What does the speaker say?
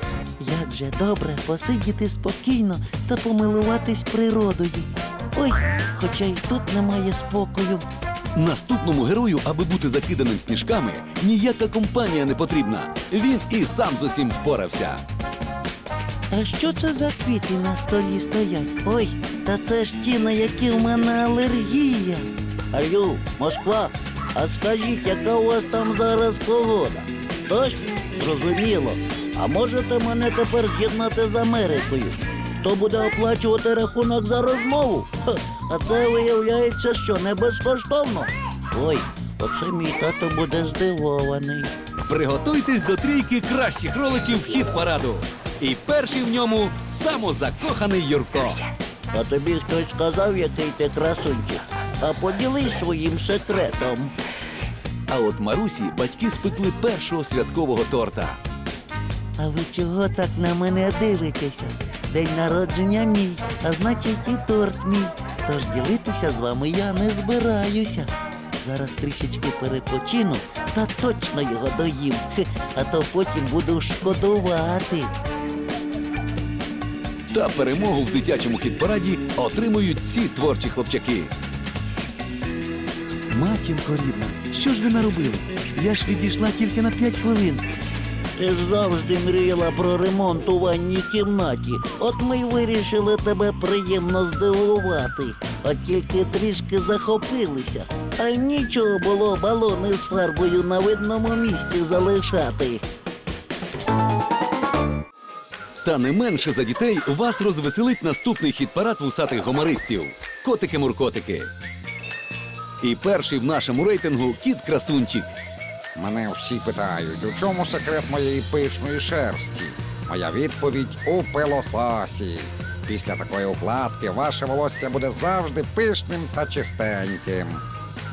Як же добре посидіти спокійно та помилуватись природою. Ой, хоча й тут немає спокою. Наступному герою, аби бути закиданим сніжками, ніяка компанія не потрібна. Він і сам з усім впорався. А що це за квіти на столі стоять? Ой, та це ж ті, на які в мене алергія. Алло, Москва, а скажіть, яка у вас там зараз погода? Дощ? Зрозуміло. А можете мене тепер з'єднати з Америкою? Хто буде оплачувати рахунок за розмову? Ха, а це виявляється, що не безкоштовно. Ой, оце мій тато буде здивований. Приготуйтесь до трійки кращих роликів хіт параду. І перший в ньому самозакоханий Юрко. А тобі хтось сказав, який ти красунчик, а поділись своїм секретом. А от Марусі батьки спекли першого святкового торта. А ви чого так на мене дивитеся? День народження мій, а значить і торт мій. Тож ділитися з вами я не збираюся. Зараз трішечки перепочину та точно його доїм. А то потім буду шкодувати. Та перемогу в дитячому хіт-параді отримують ці творчі хлопчаки. Матінко рідна, що ж ви наробили? Я ж відійшла тільки на 5 хвилин. Ти ж завжди мріяла про ремонт у ванній кімнаті. От ми й вирішили тебе приємно здивувати. От тільки трішки захопилися. А нічого було балони з фарбою на видному місці залишати. Та не менше за дітей вас розвеселить наступний хіт-парад вусатих гумористів Котики-муркотики. І перший в нашому рейтингу кіт красунчик. Мене всі питають, у чому секрет моєї пишної шерсті? Моя відповідь у пилососі. Після такої укладки ваше волосся буде завжди пишним та чистеньким.